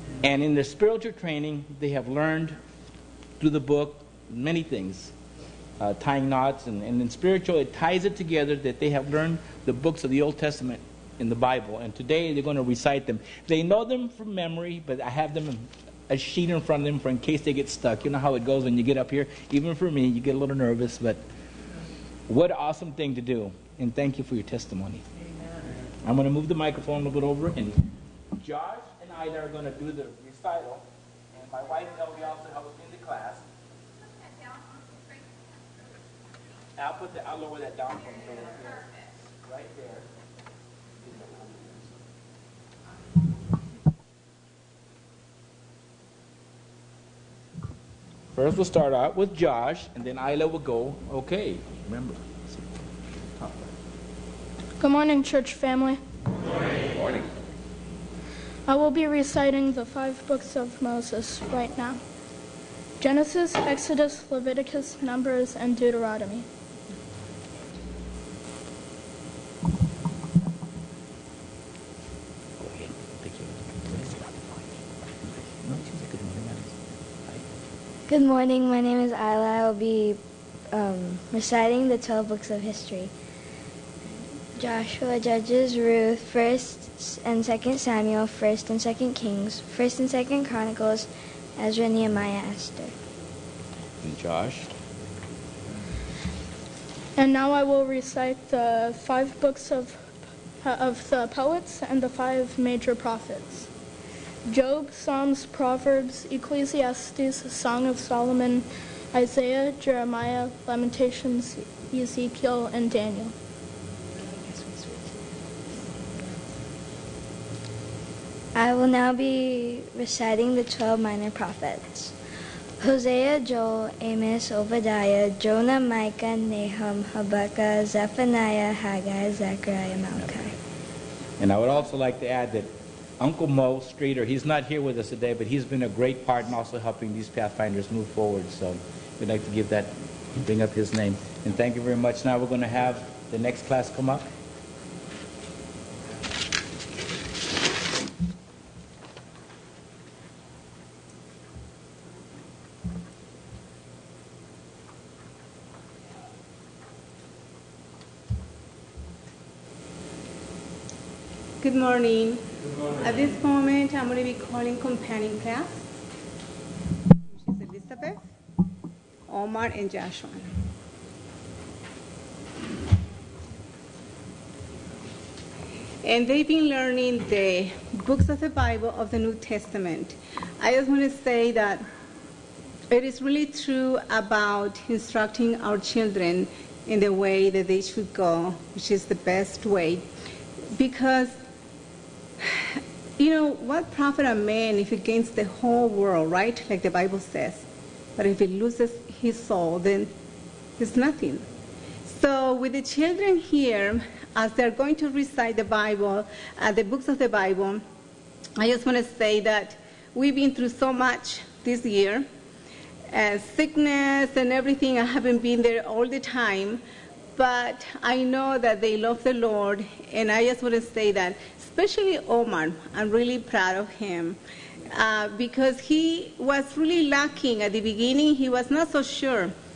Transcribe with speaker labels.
Speaker 1: And in their spiritual training, they have learned through the book many things, uh, tying knots. And, and in spiritual, it ties it together that they have learned the books of the Old Testament in the Bible. And today they're going to recite them. They know them from memory, but I have them a sheet in front of them for in case they get stuck. You know how it goes when you get up here. Even for me, you get a little nervous, but what an awesome thing to do. And thank you for your testimony. Amen. I'm going to move the microphone a little bit over, and Josh and I are going to do the recital, and my wife Elvie also helps me in the class. I'll put the, I'll lower that down for you. Right there. First, we'll start out with Josh, and then Isla will go, okay, remember.
Speaker 2: Good morning, church family.
Speaker 3: Good morning.
Speaker 2: I will be reciting the five books of Moses right now Genesis, Exodus, Leviticus, Numbers, and Deuteronomy.
Speaker 4: Good morning. My name is Isla. I will be um, reciting the 12 books of history. Joshua, Judges, Ruth, 1st and 2nd Samuel, 1st and 2nd Kings, 1st and 2nd Chronicles, Ezra, Nehemiah, Esther.
Speaker 1: And Josh?
Speaker 2: And now I will recite the five books of, of the poets and the five major prophets. Job, Psalms, Proverbs, Ecclesiastes, Song of Solomon, Isaiah, Jeremiah, Lamentations, Ezekiel, and Daniel.
Speaker 4: I will now be reciting the 12 minor prophets. Hosea, Joel, Amos, Obadiah, Jonah, Micah, Nahum, Habakkuk, Zephaniah, Haggai, Zechariah, Malachi.
Speaker 1: And I would also like to add that Uncle Mo Streeter, he's not here with us today, but he's been a great part in also helping these Pathfinders move forward. So we'd like to give that, bring up his name. And thank you very much. Now we're going to have the next class come up.
Speaker 5: Good morning. At this moment, I'm going to be calling companion class, which is Elizabeth, Omar, and Joshua. And they've been learning the books of the Bible of the New Testament. I just want to say that it is really true about instructing our children in the way that they should go, which is the best way. Because you know, what profit a man if he gains the whole world, right? Like the Bible says. But if he loses his soul, then it's nothing. So with the children here, as they're going to recite the Bible, uh, the books of the Bible, I just want to say that we've been through so much this year. Uh, sickness and everything, I haven't been there all the time, but I know that they love the Lord, and I just want to say that especially Omar. I'm really proud of him uh, because he was really lacking at the beginning. He was not so sure.